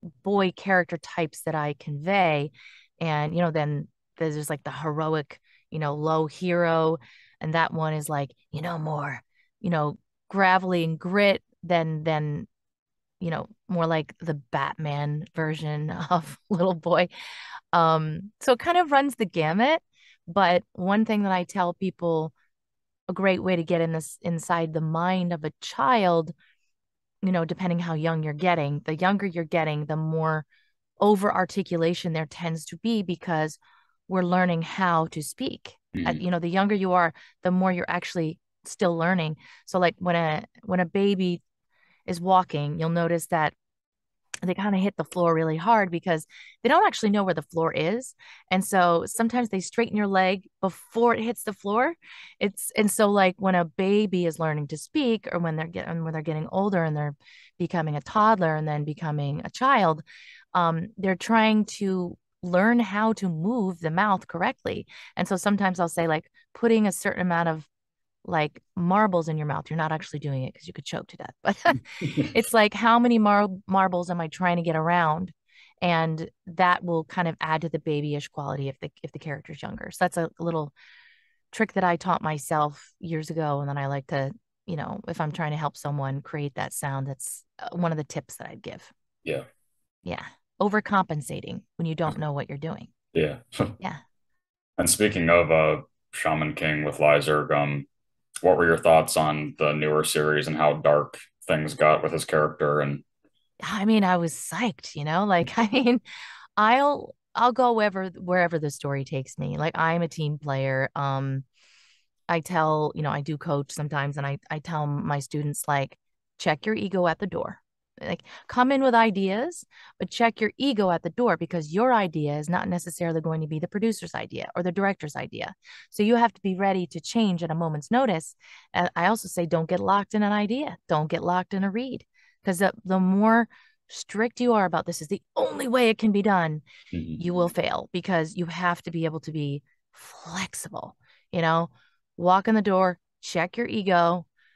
boy character types that I convey. And, you know, then there's like the heroic, you know, low hero. And that one is like, you know, more, you know, gravelly and grit than than you know, more like the Batman version of Little Boy. Um, so it kind of runs the gamut. But one thing that I tell people, a great way to get in this inside the mind of a child, you know, depending how young you're getting, the younger you're getting, the more over articulation there tends to be because we're learning how to speak. At, Mhm. you know, the younger you are, the more you're actually still learning. So like when a when a baby is walking, you'll notice that they kind of hit the floor really hard because they don't actually know where the floor is. And so sometimes they straighten your leg before it hits the floor. It's and so like when a baby is learning to speak or when they're getting when they're getting older and they're becoming a toddler and then becoming a child, um, they're trying to learn how to move the mouth correctly. And so sometimes I'll say like putting a certain amount of like marbles in your mouth. You're not actually doing it because you could choke to death, but it's like how many mar- marbles am I trying to get around? And that will kind of add to the babyish quality if the if the character's younger. So that's a little trick that I taught myself years ago, and then I like to, you know, if I'm trying to help someone create that sound, that's uh, one of the tips that I'd give. Yeah. Yeah, overcompensating when you don't know what you're doing. Yeah. Yeah. And speaking of uh, Shaman King with Lyserg, um, what were your thoughts on the newer series and how dark things got with his character? And I mean, I was psyched, you know, like I mean, I'll I'll go wherever wherever the story takes me. Like I'm a team player. Um, I tell, you know, I do coach sometimes and I I tell my students like check your ego at the door. Like come in with ideas, but check your ego at the door because your idea is not necessarily going to be the producer's idea or the director's idea. So you have to be ready to change at a moment's notice. And I also say don't get locked in an idea. Don't get locked in a read because the, the more strict you are about this is the only way it can be done, Mhm. you will fail because you have to be able to be flexible, you know, walk in the door, check your ego,